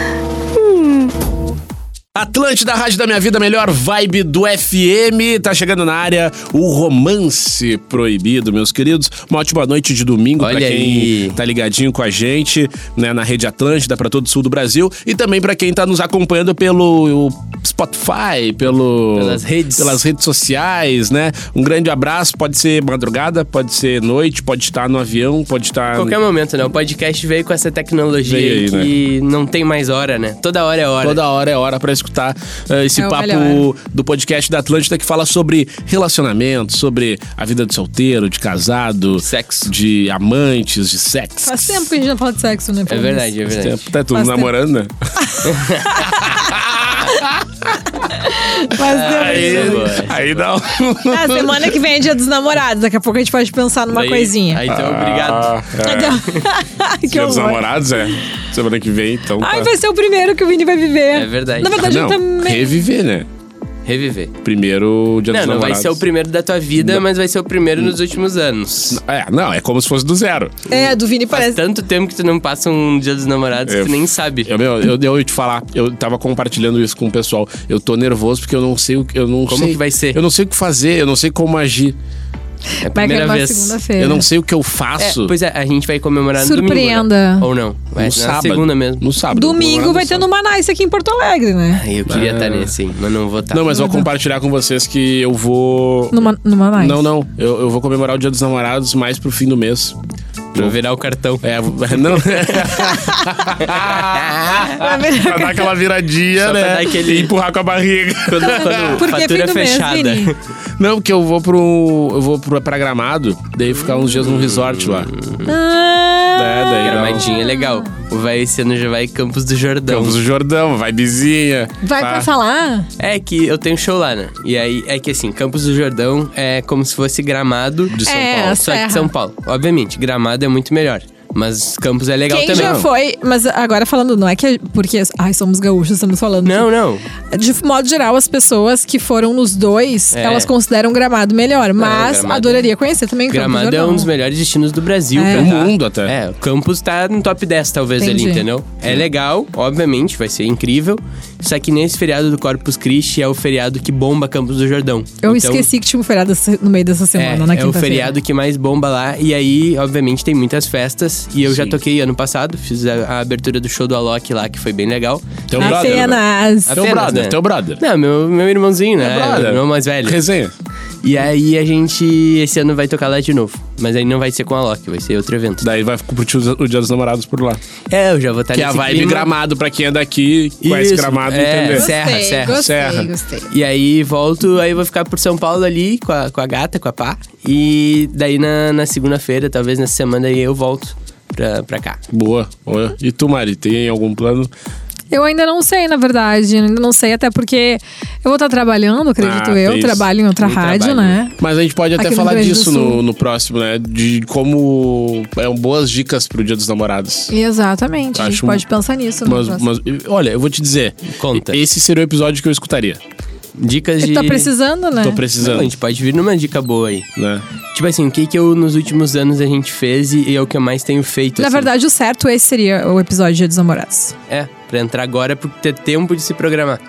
Atlântida, Rádio da Minha Vida, melhor vibe do FM. Tá chegando na área o Romance Proibido, meus queridos. Uma ótima noite de domingo pra Olha quem aí. tá ligadinho com a gente, né, na Rede Atlântida, pra todo o sul do Brasil. E também pra quem tá nos acompanhando pelo Spotify, pelo... Pelas redes. Pelas redes sociais, né? Um grande abraço. Pode ser madrugada, pode ser noite, pode estar no avião, pode estar... Qualquer momento, né? O podcast veio com essa tecnologia Veio aí, né? que não tem mais hora, né? Toda hora é hora. Toda hora é hora pra escutar eh, esse É o velho papo do podcast da Atlântida que fala sobre relacionamento, sobre a vida de solteiro, de casado, Sexo. de amantes, de sexo. Faz tempo que a gente não fala de sexo, né? É Falando verdade, é verdade. Tempo, tá tudo Faz tempo. namorando, né? nisso. Faz tempo. Aí, eu gosto. aí dá um. Ah, semana que vem é dia dos namorados. Daqui a pouco a gente pode pensar numa Aí- coisinha. Aí, então, obrigado. É. que Dia dos horror. namorados, é. Semana que vem, então. Ai, tá. vai ser o primeiro que o Vini vai viver. É verdade. Na verdade, Ah, não, eu também. reviver, né? Reviver. Primeiro dia Não, dos não vai namorados. ser o primeiro da tua vida, mas vai ser o primeiro nos últimos anos. É, não, é como se fosse do zero. É, do Vini Faz parece. tanto tempo que tu não passa um dia dos namorados É, que tu nem sabe. Eu, meu, eu, eu ia te falar, eu tava compartilhando isso com o pessoal. Eu tô nervoso porque eu não sei o que. Eu não Como sei- que vai ser? Eu não sei o que fazer, eu não sei como agir. É a Vai né? cair primeira uma vez. segunda-feira. Eu não sei o que eu É, faço. pois é, a gente vai comemorar no domingo. Surpreenda. né? Ou não. Vai no na sábado. segunda mesmo. No sábado. Domingo vai ter no. no Manaus aqui em Porto Alegre, né? Ai, eu queria estar nesse, hein, mas não vou tá. estar. Ah. Não, mas eu vou compartilhar com vocês que eu vou. No, Ma- no Manaus. Não, não. Eu, eu vou comemorar o Dia dos Namorados mais pro fim do mês. Vou virar o cartão. É, vou- não. pra dar aquela viradinha, Só pra né? dar aquele- E empurrar com a barriga. Quando, quando Porque fim fatura do mês, fechada. Vini. Não, porque eu vou pro. Eu vou pro, pra Gramado, daí ficar uns dias num resort lá. Ah, É, daí dá um- Gramadinho é legal. Vai esse ano já vai Campos do Jordão. Campos do Jordão, vai Bizinha. vai pra falar? É que eu tenho show lá, né? E aí é que assim, Campos do Jordão é como se fosse gramado de São É, Paulo. a Só que serra. de São Paulo. Obviamente, gramado é muito melhor. Mas Campos é legal Quem também. já foi, mas agora falando, não é que porque ai, somos gaúchos, estamos falando. Não, não. De modo geral, as pessoas que foram nos dois, É. elas consideram gramado melhor. Mas Gramado- é. adoraria conhecer também Campos do Gramado é Jordão. um dos melhores destinos do Brasil. É. pra Do tá. mundo até. É, o Campos tá no top 10, talvez, ali, Entendi. entendeu? É legal, obviamente, vai ser incrível. Só que nesse feriado do Corpus Christi é o feriado que bomba Campos do Jordão. Então, Eu esqueci que tinha um feriado essa- no meio dessa semana, na É, é o quinta-feira. feriado que mais bomba lá. E aí, obviamente, tem muitas festas. E eu já Sim. toquei ano passado, fiz a, a abertura do show do Alok lá, que foi bem legal. Teu brother. né? Apenas. Teu Apenas, brother, né? teu brother. Não, meu, meu irmãozinho, né? Teu É brother. Meu irmão mais velho. Resenha. E aí a gente, esse ano vai tocar lá de novo. Mas aí não vai ser com a Loki, vai ser outro evento. Daí vai curtir os- o Dia dos Namorados por lá. É, eu já vou estar Que é a nesse vibe clima. gramado pra quem é daqui, conhece Isso, gramado, é, entendeu? certo. Serra, gostei, Serra, gostei, Serra. gostei. E aí volto, aí vou ficar por São Paulo ali com a, com a gata, com a pá. E daí na, na segunda-feira, talvez nessa semana aí eu volto pra, pra cá. Boa, boa. E tu, Mari, tem algum plano? Eu ainda não sei, na verdade. Ainda não sei, até porque eu vou estar trabalhando, acredito Ah, tem eu. isso. Trabalho em outra Muito rádio, Um trabalho. né? Mas a gente pode até Aqui no falar Rio Grande do disso no, Sul. no próximo, né? De como é, boas dicas pro Dia dos Namorados. Exatamente. a Acho gente um- pode pensar nisso. né, no Mas, próximo. mas, olha, eu vou te dizer. Conta. Esse seria o episódio que eu escutaria. Dicas de. Tá precisando, né? Tô Não, a precisando, gente pode vir numa dica boa aí. né? Tipo assim, o que que eu nos últimos anos a gente fez e e é o que eu mais tenho feito. Na assim. verdade, o certo esse seria o episódio de Dia dos Namorados. É, pra entrar agora, pra ter tempo de se programar.